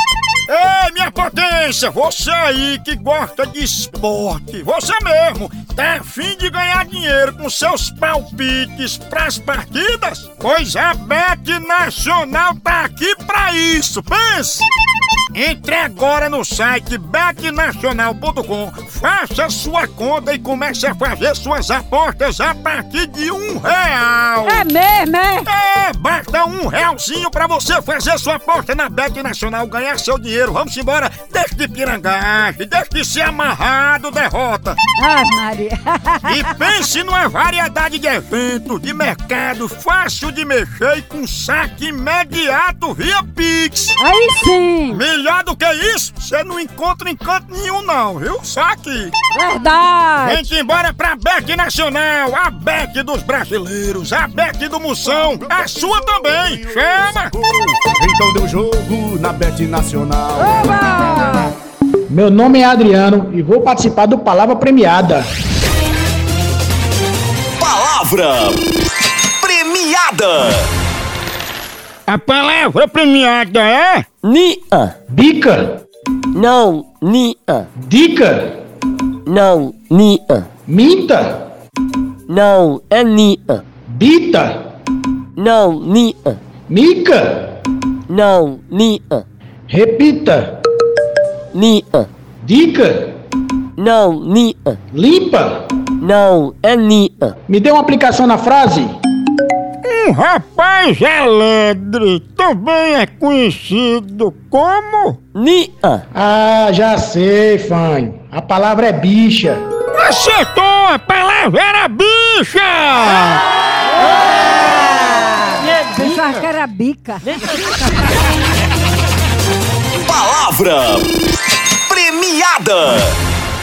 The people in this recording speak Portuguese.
Ei, minha potência, você aí que gosta de esporte, você mesmo, tá afim de ganhar dinheiro com seus palpites pras partidas? Pois a Bet Nacional tá aqui pra isso, pense! Entre agora no site betnacional.com, faça sua conta e comece a fazer suas apostas a partir de um real. É mesmo, é? É, basta um realzinho pra você fazer sua aposta na Bet Nacional, ganhar seu dinheiro. Vamos embora, deixe de pirangagem, deixe de ser amarrado, derrota. Ai, Maria. E pense numa variedade de eventos, de mercado, fácil de mexer e com saque imediato via Pix. Aí sim, Melhor do que isso, você não encontra em canto nenhum não, viu? Só aqui. verdade. Vem-te embora pra BEC Nacional, a BEC dos brasileiros, a BEC do Moção, a sua também. Chama! Então deu jogo na Bet Nacional. Oba! Meu nome é Adriano e vou participar do Palavra Premiada. Palavra premiada. A palavra premiada é... Nia. Bica, Não, Nia. dica, Não, Nia. minta, Não, é Nia. bita, Não, Nia. mica, Não, Nia. repita, Nia. dica, Não, Nia. limpa. Não, é Nia. Me dê uma aplicação na frase. Um rapaz alegre, também é conhecido como... Nia. Ah, já sei, fanho. A palavra é bicha. Acertou, a palavra era bicha! Pensava que era bica. Palavra premiada.